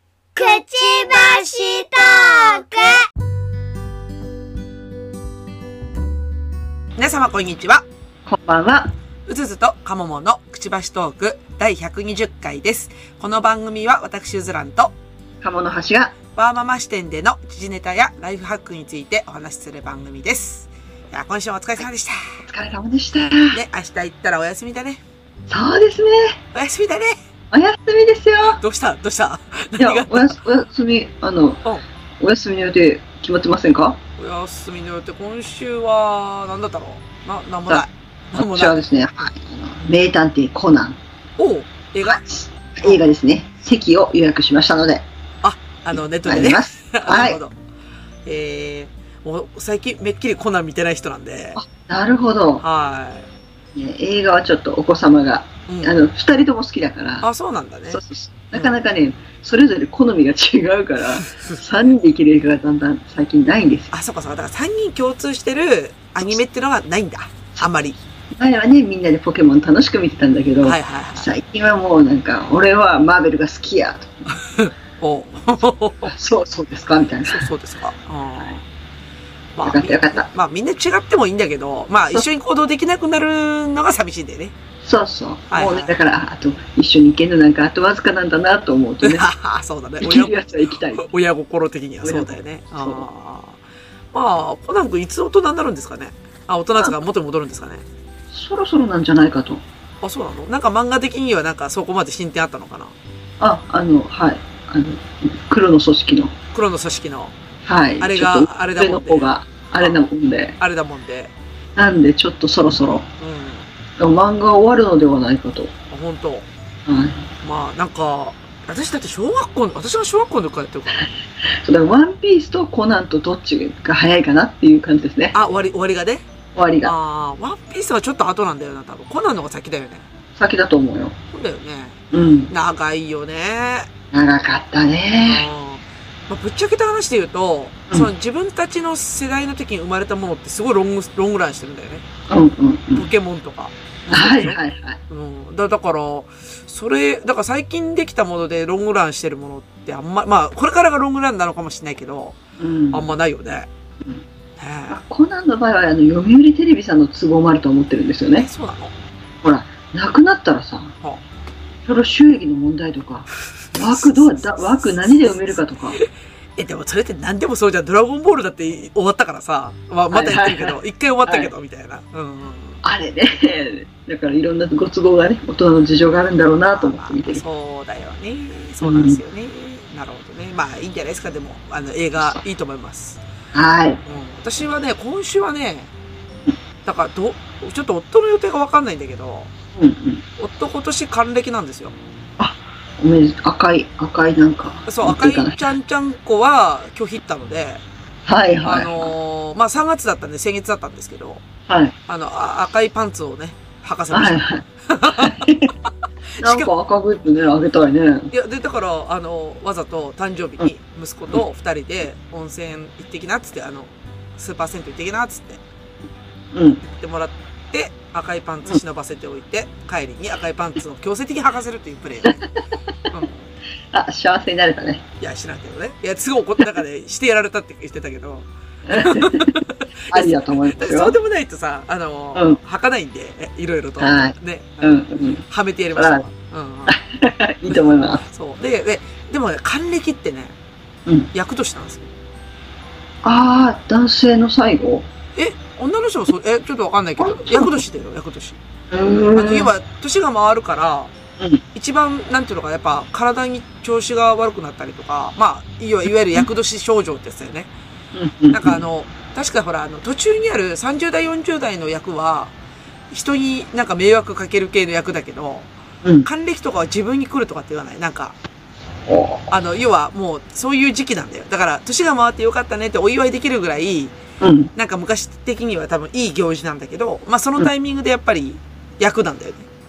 くちばしトーク皆様こんにちは。こんばんは。うつずとかもものくちばしトーク第120回です。この番組は私うずらんと鴨の橋が、バーママ視点での時事ネタやライフハックについてお話しする番組です。いや、今週もお疲れ様でした。お疲れ様でした。ね、明日行ったらお休みだね。そうですね。お休みだね。お休 みですよ。どうしたどうしたい何やがあっ、おやすお休み、あの、お休みの予定決まってませんかたお休みの予定、今週は何だったろうな、なんもない。なんも私はない。ですね、はい。あの名探偵コナン。おう映画映画ですね。席を予約しましたので、あの、ネット参でりね。 ます。なはるいほど。えー、もう最近めっきりコナン見てない人なんで。なるほど。はね映画はちょっとお子様い。が、うんあの、二人とも好きだから、あ、そうなんだねそ。うそうそうなかなかね、それぞれ好みが違う から、三人で行ける映画がだんだん最近ないんですよ。あ、そうかそうか。だから3人共通してるアニメっていうのがないんだ。あんまり。前はね、みんなでポケモン楽しく見てたんだけど、はいはいはい。最近はもうなんか、俺はマーベルが好きやと。おう そそう、そうですかみたいな。うそうですか。うんよまかったよかった。まあみんな違ってもいいんだけど、まあ一緒に行動できなくなるのが寂しいんだよね。そうそう。はいはいもうね、だから、あと、一緒に行けるのなんか、あとわずかなんだなと思 うとね、そうだね。行け親 るやつは行きたい。親心的にはそうだよね。そうあーまあ、コナン君いつ大人になるんですかね。あ、大人ですか元に戻るんですかね。そろそろなんじゃないかと。あ、そうなのなんか漫画的にはなんかそこまで進展あったのかなあ、あの、はい。あの、黒の組織の。黒の組織のはい。あれがちょっとあれだもんね上の方が、あれなもんで。あれだもんで。なんで、ちょっとそろそろ、う漫画終わるのではないかと。はん。本当。い。まあなんか、私だって小学校の、私が小学校の時からやってるから。そうだから、ワンピースとコナンとどっちが早いかなっていう感じですね。あ、終わり、終わりがね。終わりが。ああ、ワンピースはちょっと後なんだよな、多分。コナンの方が先だよね。先だと思うよ。そうだよね。うん。長いよね。長かったうんね。まあ、ぶっちゃけた話で言うと、うんその自分たちの世代の時に生まれたものってすごいロング、ロングランしてるんだよね。うんうんうポん。ケモンとか。はいはいはい。うん、だだから、それ、だから最近できたものでロングランしてるものってあんま、まあ、これからがロングランなのかもしれないけど、うん。あんまないよね。うんねあコナンの場合は、あの、読売テレビさんの都合もあると思ってるんですよえ。え、ね。そうなのほら、なくなったらさあ、その収益の問題とか、枠どうだ、枠何で読めるかとか。え、でもそれって何でもそうじゃん。ドラゴンボールだって終わったからさ、まあ、またやってるけはいど、一回終わったけど、みたいな。うんうんうん。あれね。 だからいろんなご都合がね、大人の事情があるんだろうなと思って見てる。そうだよね。そうなんですよね。なるほどね。まあ、いいんじゃないですか、でも。あの、映画、いいと思います。はい。うん、私はね、今週はね、だからど、ちょっと夫の予定がわかんないんだけど、うんうん。夫今年還暦なんですよ。おめで赤い、赤いなんか。そう、持って赤いかなちゃんちゃん子は拒否ったので、はいはあい。のーまあ、3月だったんで、先月だったんですけど、はい。あの、あ赤いパンツをね、履かせましはた。いい、はい。なんか赤グッズね、あげたいね。や、で、だから、あの、わざと誕生日に息子と二人で温泉行ってきなっつって、あの、スーパー銭湯行ってきなっつってう言ん。ってもらって、赤いパンツ忍ばせておいて、帰りに赤いパンツを強制的に履かせるというプレイを ね、うんあ、幸せになれたね。いや、しないけどね。いや、すごい怒って、なんかね、してやられたって言ってたけど、ありだと思いますそうよ。でもないとさ、あの、うん履かないんで、えいろいろと。はね、うんうん。はめてやりましたわ。うんうんいいと思います。そう。で、で、でもね、還暦ってね、うん役としてなんですよ。ああ、男性の最後え、女の人もそう、え、ちょっとわかんないけどあ、そう役年だよ、役年。うあーの、ん。要は、年が回るから、うん一番、なんていうのかな、やっぱ、体に調子が悪くなったりとか、まあ、いわいわゆる役年症状ってやつだよね。うんなんかあ、の、確かほら、あの、途中にある30代、40代の役は、人になんか迷惑かける系の役だけど、うん。還暦とかは自分に来るとかって言わない。なんか、おあの、要はもうそういう時期なんだよ。だから、年が回ってよかったねってお祝いできるぐらい、うん。なんか昔的には多分いい行事なんだけど、まあそのタイミングでやっぱり役なんだよね。